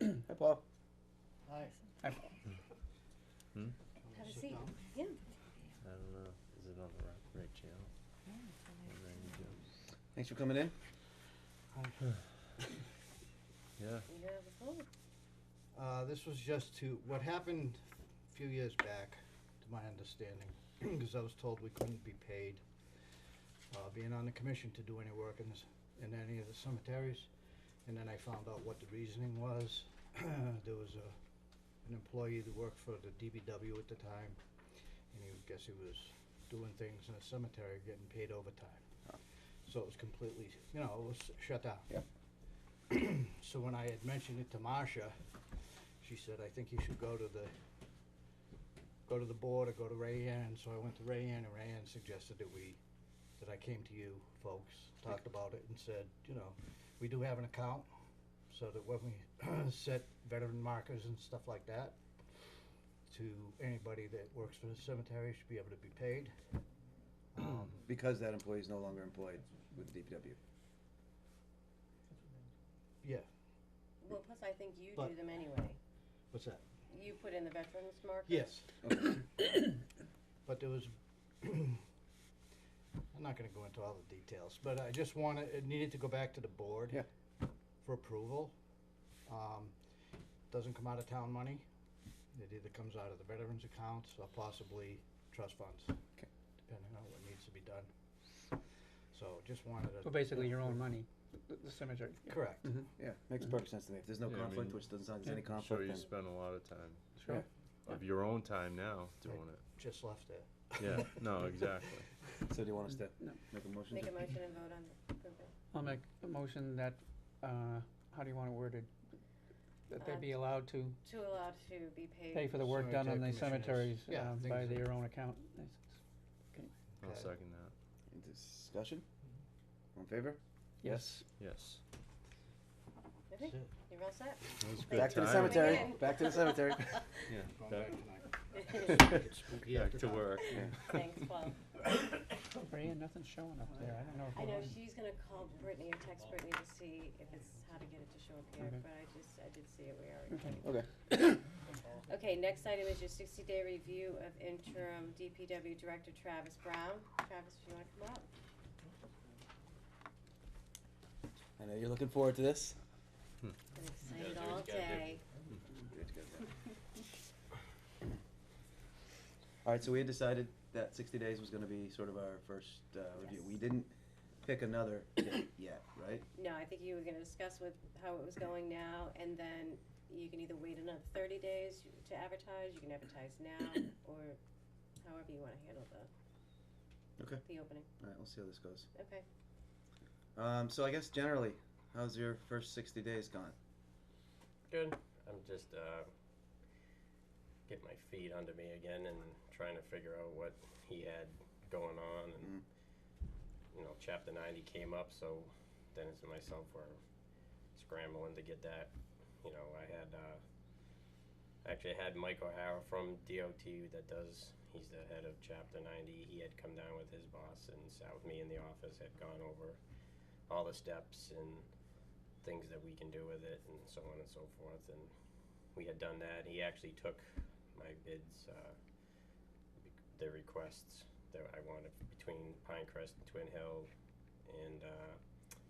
Hi, Paul. Hi. Hi, Paul. Have a Sit seat. down. Yeah. I don't know. Is it on the right, right channel? Whatever I need to- Thanks for coming in. Yeah. You have a phone. Uh, this was just to, what happened a few years back, to my understanding, because I was told we couldn't be paid, uh, being on the commission to do any work in this, in any of the cemeteries. And then I found out what the reasoning was. There was a, an employee that worked for the DBW at the time, and he, guess he was doing things in the cemetery, getting paid overtime. So it was completely, you know, it was shut down. Yep. So when I had mentioned it to Marcia, she said, I think you should go to the, go to the board or go to Ray Ann. So I went to Ray Ann and Ray Ann suggested that we, that I came to you folks, talked about it and said, you know, we do have an account so that when we set veteran markers and stuff like that to anybody that works for the cemetery should be able to be paid. Um, Because that employee is no longer employed with DPW. yeah, Well, plus I think you But- do them anyway. what's that? You put in the veterans marker. Yes. Okay. But there was, I'm not gonna go into all the details, but I just wanna, it needed to go back to the board. Yeah. For approval. Um, doesn't come out of town money. It either comes out of the veterans accounts or possibly trust funds. Okay. Depending on what needs to be done. So just wanted to. So basically, your own money, the- the cemetery. Correct. Mhm. Yeah, makes perfect sense to me. If there's no Yeah, I conflict, mean, which doesn't sound like there's any I'm sure conflict, you then spend a lot of time Sure. of your own time now doing it. Just left it. Yeah. No, exactly. so do you want us to No. make a motion? Make to- a motion and vote on the approval. I'll make a motion that, uh, how do you want it worded? That they Uh, be allowed to To allow to be paid. pay for the work done on the Cemetery cemeteries, commissioners. Yeah, um, things by that- their own account. I'll Okay. second that. Any discussion? All in favor? Yes. Yes. Okay, That's it. You're all set? That was a good Back to the timing. cemetery. Again. Back to the cemetery. Yeah. Going back Back, tonight. It's spooky back after to dark. work. Yeah. Thanks, Paul. Brian, nothing's showing up there. I don't know if. I it know was- she's gonna call Brittany or text Brittany to see if it's how to get it to show up here, Okay. but I just, I did see it, we already. Okay. did. Okay. Okay, next item is your sixty day review of interim DPW Director Travis Brown. Travis, if you wanna come up? I know you're looking forward to this. Been excited all day. Good, good, good. All right, so we had decided that sixty days was gonna be sort of our first, uh, review. Yes. We didn't pick another date yet, right? No, I think you were gonna discuss with how it was going now, and then you can either wait another thirty days to advertise, you can advertise now, or however you wanna handle the, Okay. the opening, All right, we'll see how this goes. okay? Um, so I guess generally, how's your first sixty days gone? Good. I'm just uh, get my feet under me again and trying to figure out what he had going on, and Mm. you know, Chapter 90 came up, so Dennis and myself were scrambling to get that. You know, I had uh, actually had Mike O'Hara from DOT that does. He's the head of Chapter 90. He had come down with his boss and sat with me in the office. Had gone over all the steps and things that we can do with it and so on and so forth. And we had done that. He actually took my bids, uh, the requests that I wanted between Pinecrest and Twin Hill and uh,